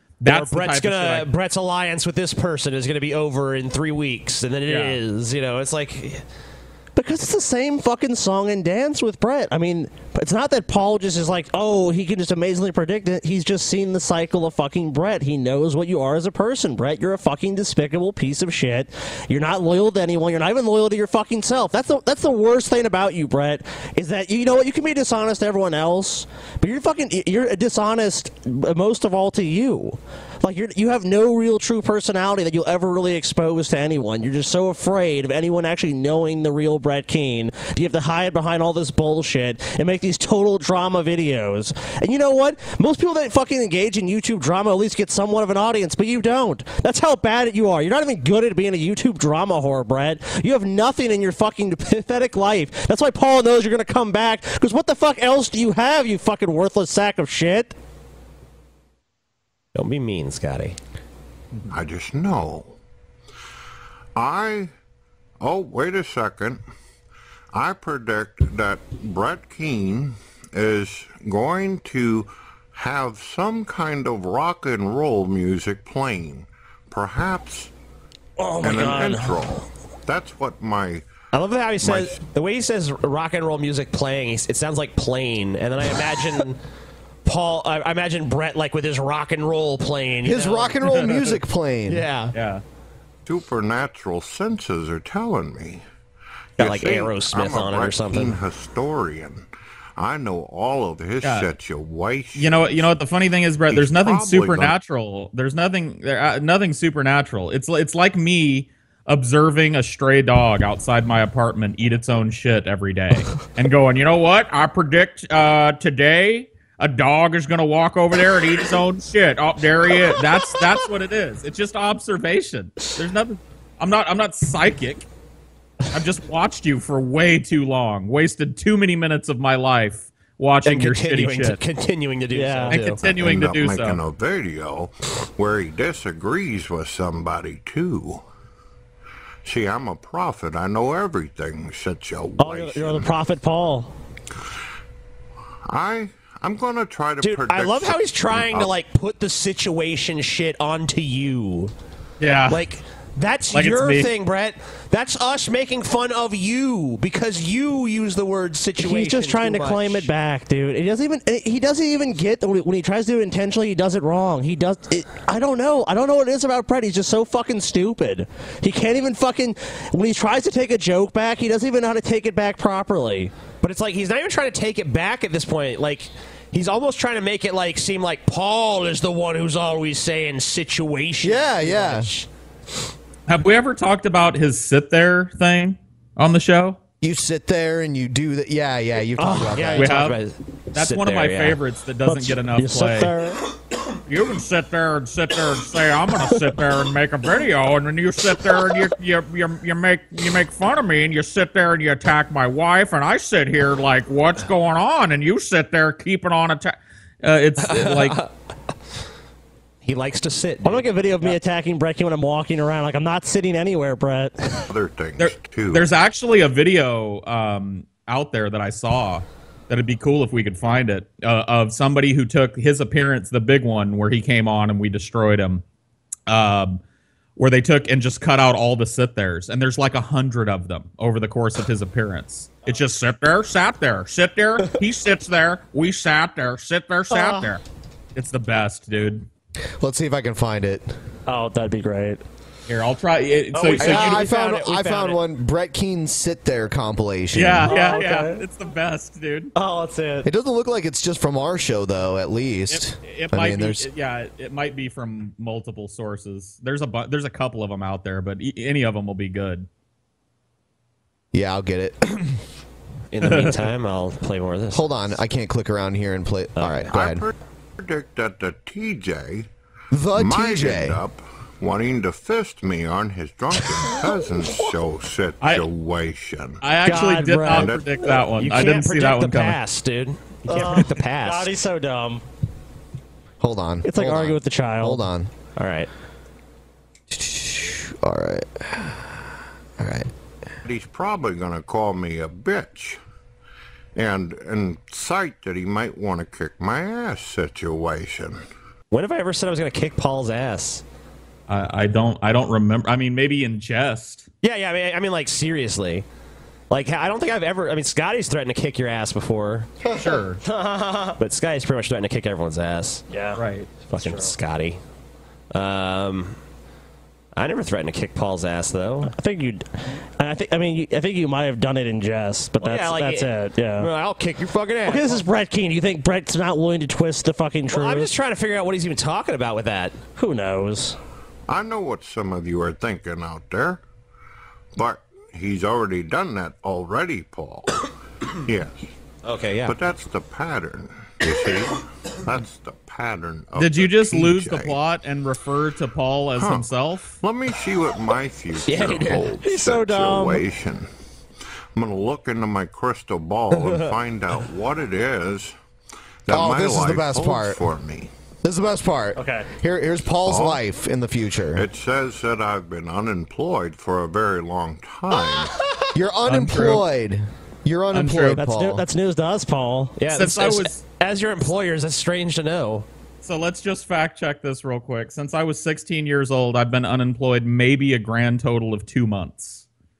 That's or the Brett's type of shit I- gonna Brett's alliance with this person is gonna be over in three weeks, and then it is. Yeah. You know, it's like Because it's the same fucking song and dance with Brett. I mean, it's not that Paul just is like, oh, he can just amazingly predict it. He's just seen the cycle of fucking Brett. He knows what you are as a person, Brett. You're a fucking despicable piece of shit. You're not loyal to anyone. You're not even loyal to your fucking self. That's the that's the worst thing about you, Brett. Is that you know what? You can be dishonest to everyone else, but you're fucking you're dishonest most of all to you. Like you're you have no real true personality that you'll ever really expose to anyone. You're just so afraid of anyone actually knowing the real Brett Keene. that You have to hide behind all this bullshit and make these total drama videos. And you know what? Most people that fucking engage in YouTube drama at least get somewhat of an audience, but you don't. That's how bad at you are. You're not even good at being a YouTube drama whore, Brett. You have nothing in your fucking pathetic life. That's why Paul knows you're gonna come back. Because what the fuck else do you have, you fucking worthless sack of shit? Don't be mean, Scotty. I just know. I. Oh, wait a second. I predict that Brett Keene is going to have some kind of rock and roll music playing. Perhaps oh and God. an intro. That's what my I love how he says the way he says rock and roll music playing. he s- It sounds like plane, and then I imagine Paul. I, I imagine Brett like with his rock and roll plane. you His know? rock and roll music playing. Yeah. Yeah. Supernatural senses are telling me. Got You like see, Aerosmith I'm a on it or Brett something. Keane historian. I know all of his Yeah. situation. You know what? You know what? The funny thing is, Brett. There's He's nothing probably gonna- supernatural. There's nothing. There, uh, nothing supernatural. It's li- it's like me observing a stray dog outside my apartment eat its own shit every day and going, you know what? I predict uh, today a dog is going to walk over there and eat its own shit. Oh, there he is. That's that's what it is. It's just observation. There's nothing. I'm not. I'm not psychic. I've just watched you for way too long. Wasted too many minutes of my life watching And your continuing shitty to- shit. continuing to do Yeah. so, And too. Oh continuing end to up do making so. a video where he disagrees with somebody too. See, I'm a prophet. I know everything. Such a Oh, you're, you're the prophet Paul. I I'm gonna try to Dude, predict. I love how he's something trying to up- like put the situation shit onto you. Yeah. Like that's Like it's your me. thing, Brett. That's us making fun of you because you use the word situation. He's just trying too to much. claim it back, dude. He doesn't even he doesn't even get that when he- when he tries to do it intentionally, he does it wrong. He does it, I don't know. I don't know what it is about Brett. He's just so fucking stupid. He can't even fucking when he tries to take a joke back, he doesn't even know how to take it back properly. But it's like he's not even trying to take it back at this point. Like he's almost trying to make it like seem like Paul is the one who's always saying situation. Yeah, yeah. Have we ever talked about his sit there thing on the show? You sit there and you do that. Yeah, yeah. You've talked Oh, about that. We have. That's one of my favorites that doesn't get enough play. You can sit there and sit there and say, "I'm going to sit there and make a video," and then you sit there and you, you you you make you make fun of me, and you sit there and you attack my wife, and I sit here like, "What's going on?" And you sit there keeping on attack. Uh, it's like he likes to sit. I'm gonna get a video of me attacking Brett Keane when I'm walking around. Like I'm not sitting anywhere, Brett. other things too. There's actually a video um, out there that I saw that it'd be cool if we could find it uh, of somebody who took his appearance, the big one where he came on and we destroyed him, um, where they took and just cut out all the sit there's. And there's like a hundred of them over the course of his appearance. It's just sit there, sat there, sit there. He sits there. We sat there, sit there, sat Oh. Ah. there. It's the best, dude. Let's see if I can find it. Oh, that'd be great. Here, I'll try. It, so, so I, you- I found, it, we I found it. Oh, one Brett Keane sit there compilation. Yeah, yeah, yeah. It's the best, dude. Oh, that's it. It doesn't look like it's just from our show though. At least It I might mean, be, there's it- yeah, it- it might be from multiple sources. There's a bu- there's a couple of them out there, but e- any of them will be good. yeah. I'll get it. In the meantime, I'll play more of this. Oh. Hold on, I can't click around here and play. All right, go I ahead. pre- predict that the TJ The might TJ. end up wanting to fist me on his drunken cousin's show situation. I actually did not predict that one. I didn't see that one coming. Uh, dude. You can't predict the past. God, he's so dumb. Hold on. It's like Hold on. arguing with the child. Hold on. All right. All right. All right. He's probably going to call me a bitch and incite that he might want to kick my ass situation. When have I ever said I was going to kick Paul's ass? I, I don't I don't remember. I mean, maybe in jest. Yeah, yeah. I mean, I mean, like seriously. Like I don't think I've ever. I mean, Scotty's threatened to kick your ass before. Sure. But Scotty's pretty much threatened to kick everyone's ass. Yeah. Right. Fucking Scotty. Um, I never threatened to kick Paul's ass though. I think you. I think. I mean. You, I think you might have done it in jest, but Well, that's yeah, like, that's it- it. Yeah. Well, I'll kick your fucking ass. Okay, this is Brett Keane. You think Brett's not willing to twist the fucking truth? Well, I'm just trying to figure out what he's even talking about with that. Who knows? I know what some of you are thinking out there, but he's already done that already, Paul. yes. Okay, yeah. But that's the pattern, you see? That's the pattern of Did you Oh, the just lose the TJ. plot and refer to Paul as Huh. himself? Let me see what my future Yeah, he did. holds. He's so dumb. situation. I'm gonna look into my crystal ball and find out what it is that Oh, my this is the life best holds part. for me. This is the best part. Okay. Here, here's Paul's Paul? life in the future. It says that I've been unemployed for a very long time. You're unemployed. You're unemployed, That's, Paul. new, that's news to us, Paul. Yeah, Since that's- I was- as your employers, that's strange to know. So let's just fact check this real quick. Since I was 16 years old, I've been unemployed maybe a grand total of two months.